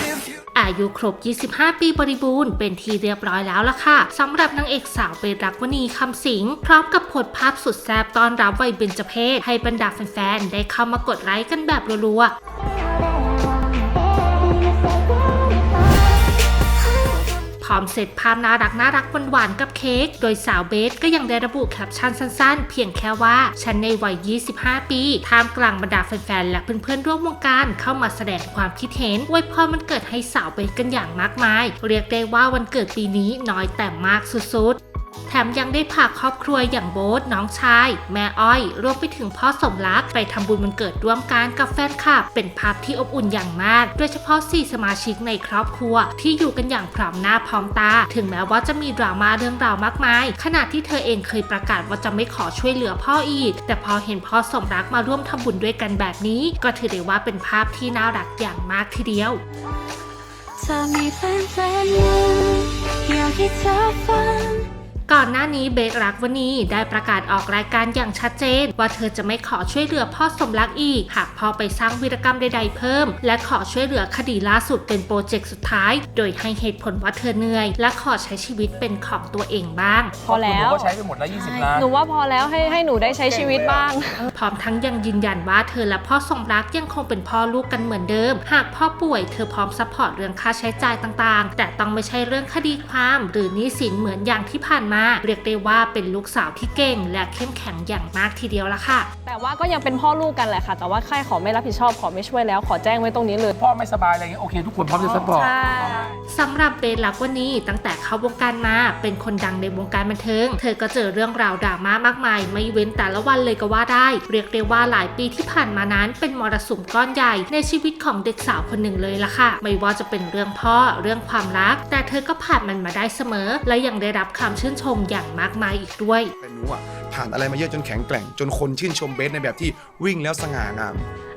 อายุครบ 25 ปีบริบูรณ์ เป็นทีเรียบร้อยแล้วล่ะค่ะสำหรับนางเอกสาวเบสรักวณีคำสิง พร้อมกับโพสต์ภาพสุดแซ่บต้อนรับวัยเบญจเพศให้บรรดาแฟนๆ ได้เข้ามากดไลค์กันแบบรัวๆ อมเสร็จภาพน่ารักน่ารักหวานๆกับเค้ก โดยสาวเบสก็ยังได้ระบุแคปชั่นสั้นๆ เพียงแค่ว่า ฉันในวัย 25 ปีท่ามกลางบรรดาแฟนๆ และเพื่อนๆ ร่วมวงการเข้ามาแสดงความคิดเห็นอวยพรมันเกิดให้สาวเบสกันอย่างมากมาย เรียกได้ว่าวันเกิดปีนี้น้อยแต่มากสุดๆ แถมยังได้พาครอบครัวอย่างโบ๊ทน้องชาย แม่อ้อย รวมไปถึงพ่อสมรักไปทำบุญวันเกิดร่วมกันกับแฟนคลับ เป็นภาพที่อบอุ่นอย่างมาก โดยเฉพาะ 4 สมาชิกในครอบครัว ที่อยู่กันอย่างพร้อมหน้าพร้อมตา ถึงแม้ว่าจะมีดราม่าเรื่องราวมากมาย ขณะที่เธอเองเคยประกาศว่าจะไม่ขอช่วยเหลือพ่ออีก แต่พอเห็นพ่อสมรักมาร่วมทำบุญด้วยกันแบบนี้ ก็ถือได้ว่าเป็นภาพที่น่ารักอย่างมากทีเดียวเธอมีแฟนแฟนยังอยากให้เธอฟัง ก่อนหน้านี้เบสรักวนีได้ประกาศออกรายการอย่างชัดเจน ว่าเธอจะไม่ขอช่วยเหลือพ่อสมรักอีก หากพ่อไปสร้างวีรกรรมใดๆเพิ่ม และขอช่วยเหลือคดีล่าสุดเป็นโปรเจกต์สุดท้าย โดยให้เหตุผลว่าเธอเหนื่อย และขอใช้ชีวิตเป็นของตัวเองบ้าง พอแล้ว ก็ใช้ไปหมดแล้ว 20 ล้าน หนูว่าพอแล้วให้ให้หนูได้ใช้ชีวิตบ้าง พร้อมทั้งยังยืนยันว่าเธอและพ่อสมรักยังคงเป็นพ่อลูกกันเหมือนเดิม หากพ่อป่วยเธอพร้อมซัพพอร์ตเรื่องค่าใช้จ่ายต่างๆ แต่ต้องไม่ใช่เรื่องคดีความ หรือหนี้สินเหมือนอย่างที่ผ่านมาเรียกได้ว่าเป็นลูกสาวที่เก่ง และเข้มแข็งอย่างมากทีเดียวละค่ะ แต่ว่าก็ยังเป็นพ่อลูกกันแหละค่ะ แต่ว่าใครขอไม่รับผิดชอบขอไม่ช่วยแล้ว ขอแจ้งไว้ตรงนี้เลย พ่อไม่สบายอะไรเงี้ยโอเค ทุกคนพร้อมจะซัพพอร์ต ใช่ สำหรับเบสลักวันนี้ตั้งแต่เข้าวงการมาเป็นคนดังในวงการบันเทิง เธอก็เจอเรื่องราวดราม่ามากมาย ไม่เว้นแต่ละวันเลยก็ว่าได้ เรียกได้ว่าหลายปีที่ผ่านมานั้น เป็นมรสุมก้อนใหญ่ในชีวิตของเด็กสาวคนหนึ่งเลยล่ะค่ะ ไม่ว่าจะเป็นเรื่องพ่อเรื่องความรัก แต่เธอก็ผ่านมันมาได้เสมอ และยังได้รับคำชื่นชมอย่างมากมายอีกด้วยแต่หนูอะผ่านอะไรมาเยอะจนแข็งแกร่ง จนคนชื่นชมเบสในแบบที่วิ่งแล้วสง่างาม